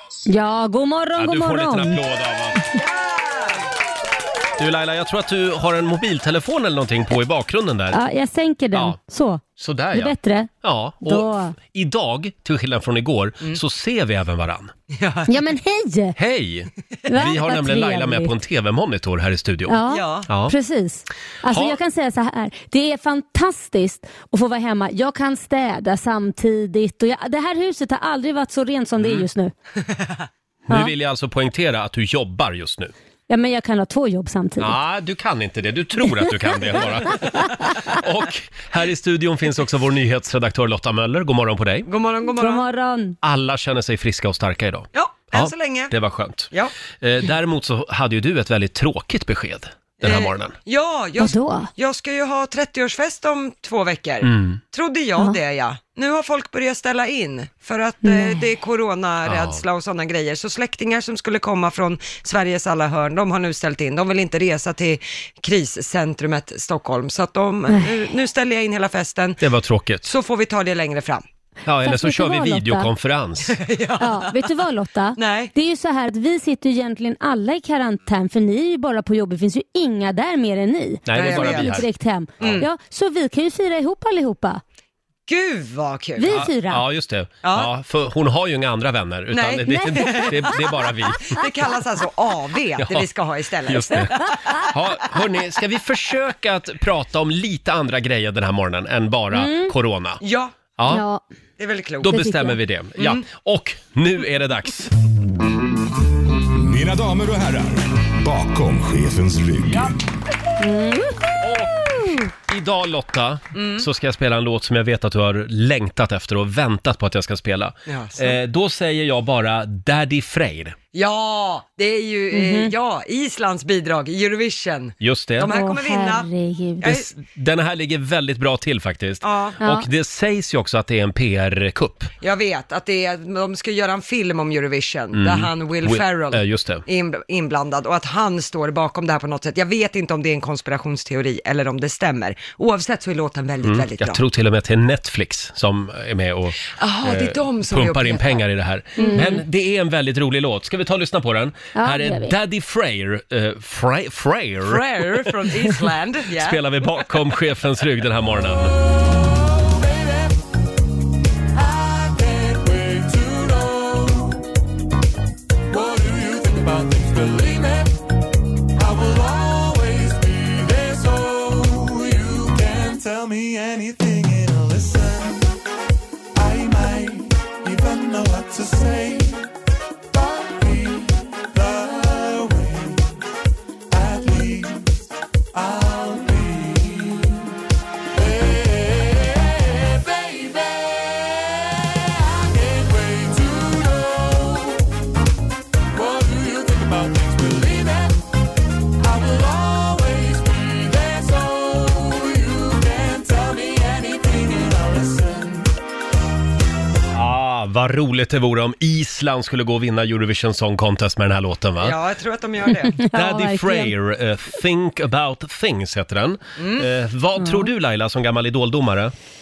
Ja, god morgon, Ja, god du får en liten morgon. applåd av oss. Du Laila, jag tror att du har en mobiltelefon eller någonting på i bakgrunden där. Ja, jag sänker den. Ja. Så. Sådär Det är ja. bättre. Ja, och Då. Mm. f- idag, till skillnad från igår, så ser vi även varann. Ja, men hej! Hej! Va? Vi har Vad nämligen Laila med trevligt. på en TV-monitor här i studion. Ja, Ja. Ja. precis. Alltså Ha. jag kan säga så här, det är fantastiskt att få vara hemma. Jag kan städa samtidigt och jag, det här huset har aldrig varit så rent som Mm. det är just nu. Nu Ja. vill jag alltså poängtera att du jobbar just nu. Ja, men jag kan ha två jobb samtidigt. Nej, du kan inte det. Du tror att du kan det bara. Och här i studion finns också vår nyhetsredaktör Lotta Möller. God morgon på dig. God morgon, god God morgon. morgon. Alla känner sig friska och starka idag. Ja, än Ja, så länge. Det var skönt. Ja. Eh, Däremot så hade ju du ett väldigt tråkigt besked den här Eh, morgonen. Ja, jag, Vadå? jag ska ju ha 30-årsfest om två veckor. Mm. Trodde jag det ja. Nu har folk börjat ställa in för att eh, det är coronarädsla och sådana grejer. Så släktingar som skulle komma från Sveriges alla hörn, de har nu ställt in. De vill inte resa till kriscentrumet Stockholm. Så att de, nu, nu ställer jag in hela festen, Det var tråkigt. så får vi ta det längre fram. Ja, eller Fast så vet kör du vad, vi Lotta? videokonferens. Ja, vet du vad Lotta? Nej. Det är ju så här att vi sitter ju egentligen alla i karantän för ni är ju bara på jobbet. Det finns ju inga där mer än ni. Nej, det Nej, är jag bara vet. vi Gick här. Mm. direkt hem. Ja, så vi kan ju fira ihop allihopa. Gud vad kul! Vi fyra. Ja, just det. Ja, för hon har ju inga andra vänner, utan Nej. det, det, det, det är bara vi. Det kallas alltså AV, det vi ska ha istället. Just det. Ja, hörni, ska vi försöka att prata om lite andra grejer den här morgonen än bara corona? Mm. Ja, Ja, Ja. det Mm. är väl klokt. då det bestämmer vi tycker det. Ja. Och nu är det dags. Mina damer och herrar, bakom chefens rygg. Idag Lotta, Mm. så ska jag spela en låt som jag vet att du har längtat efter och väntat på att jag ska spela. Jaså. Eh, då säger jag bara Daddy Freyr. Ja, det är ju Mhm. eh, ja, Islands bidrag i Eurovision. Just det. De här Åh, kommer vinna. herregud. Jag är, S- Den här ligger väldigt bra till faktiskt. Ja. Ja. Och det sägs ju också att det är en PR-kupp. jag vet att det är, de ska göra en film om Eurovision där han Will, Mm. Will- Ferrell eh, just det. är in- inblandad och att han står bakom det här på något sätt. Jag vet inte om det är en konspirationsteori eller om det stämmer. Oavsett så är låten väldigt, väldigt bra. Mm, Jag tror till och med till Netflix som är med och Jaha, det är de som Mm. är och eh, pumpar in petar. pengar i det här. Men det är en väldigt rolig låt. Ska vi ta och lyssna på den? Ja, här det gör är vi. Daddy Freyr. eh, Frey- Freyr. Prayer från Island. Yeah. Spelar vi bakom chefens rygg den här morgonen. Tell me anything and I'll listen. I might even know what to say. But be the way. At least I'll be. Hey, baby, I can't wait to know. What do you think about things? Believe it. I will always be there, so you can tell me anything and I'll listen. Ah, vad roligt det vore om Island skulle gå och vinna Eurovision Song Contest med den här låten va? Ja, jag tror att de gör det. Daddy verkligen. Freyr, eh, Think about things heter den. Mm. Eh, vad tror du Laila som gammal idoldomare?